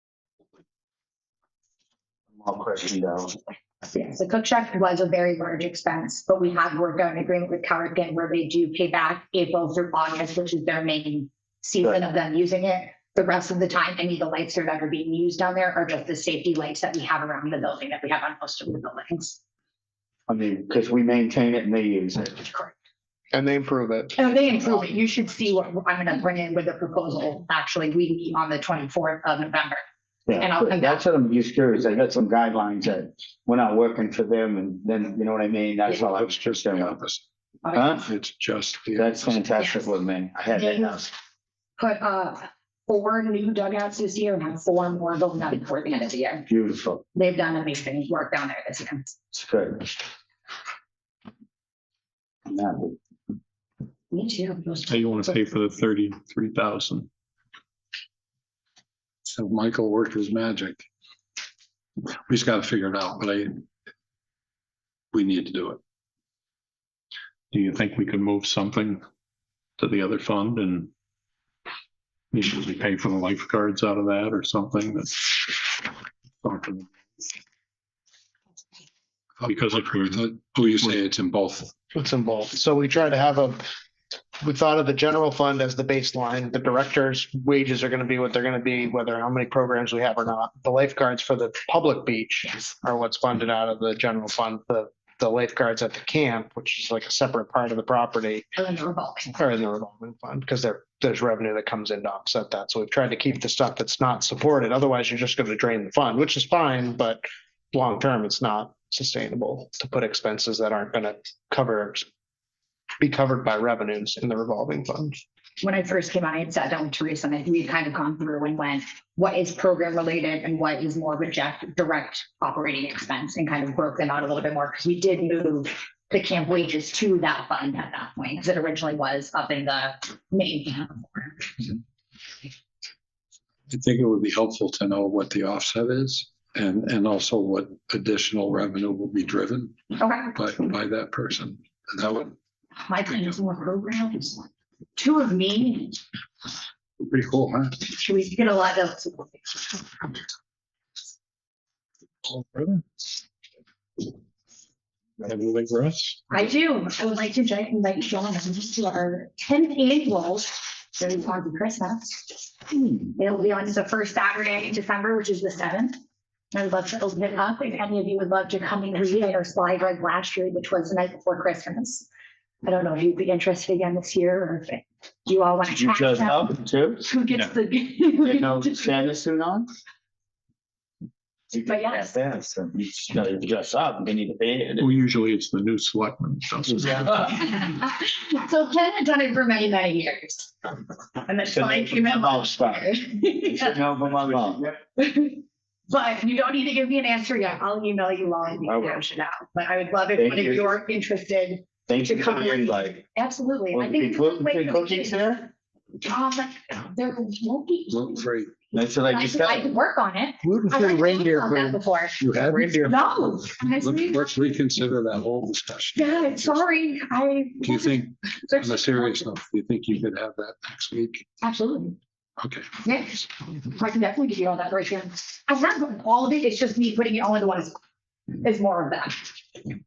All questioned out. Yes, the cook shack was a very large expense, but we have worked out an agreement with Carrigan where they do pay back April through August, which is their main season of them using it. The rest of the time, any of the lights that are ever being used down there are just the safety lights that we have around the building that we have on most of the buildings. I mean, because we maintain it and they use it. Correct. And they improve it. And they improve it. You should see what I'm gonna bring in with a proposal. Actually, we meet on the twenty-fourth of November. And Yeah, I'll come but that's what I'm just curious. I got some guidelines that we're not working for them and then, you know what I mean? That's all I was just saying. Huh? It's just. That's fantastic with me. I had that. now. Put, uh, four new dugouts this year and have four more going up before the end of the year. Beautiful. they've done amazing work down there this year. It's good. I'm happy. Me too. How you want to pay for the thirty-three thousand? So Michael worked his magic. We just gotta figure it out, but I. We need to do it. Do you think we could move something to the other fund and usually pay for the lifeguards out of that or something that's Because if we're- Oh, you say it's in both. what's involved. So we try to have a, we thought of the general fund as the baseline. The director's wages are gonna be what they're gonna be, whether how many programs we have or not. The lifeguards for the public beach are what's funded out of the general fund. The, the lifeguards at the camp, which is like a separate part of the property, are in the revolving fund because there, there's revenue that comes in to offset that. So we've tried to keep the stuff that's not supported. Otherwise, you're just gonna drain the fund, which is fine, but long-term, it's not sustainable to put expenses that aren't gonna cover, be covered by revenues in the revolving fund. When I first came on, I had sat down with Teresa and we had kind of gone through and went, what is program related and what is more reject, direct operating expense and kind of broke them out a little bit more because we did move the camp wages to that fund at that point because it originally was up in the main camp. I think it would be helpful to know what the offset is and, and also what additional revenue will be driven Okay. by, by that person. And that would My plan is more programs. Two of me, be pretty cool, huh? should we get a lot of? everything for us? I do. I would like to ju- invite John to our tenth annual, very fun for Christmas. Hmm. It'll be on the first Saturday in December, which is the seventh. I'd love to open it up. If any of you would love to come and read our slide like last year, which was the night before Christmas. I don't know if you'd be interested again this year or if you all want to. Did you just help too? Who gets the? You know, Santa suit on? You But can yes. have that, so You just gotta dress up, and then you pay it. Well, usually it's the new selectman. So Ken had done it for many, many years. And that's Should fine. make if you my remember. mouth stop. Should know from my mom. But you don't need to give me an answer yet. I'll email you all the I will. information out. But I would love if Thank one of you. you're interested. Thank you for Come the on. invite. Absolutely. Will I there think. be cook- be cookies there? Um, there won't be. Gluten free. That's what I I just could, I said. could work on it. I've Gluten-free already reindeer done that food. Before. You had. Reindeer. No. honestly, Let's, let's reconsider that whole discussion. Yeah, sorry. I. Do you think, There's- on a serious note, do you think you could have that next week? Absolutely. Okay. Yeah, I can definitely give you all that right here. I'm not putting all of it, it's just me putting it all into one. spot. It's more of that.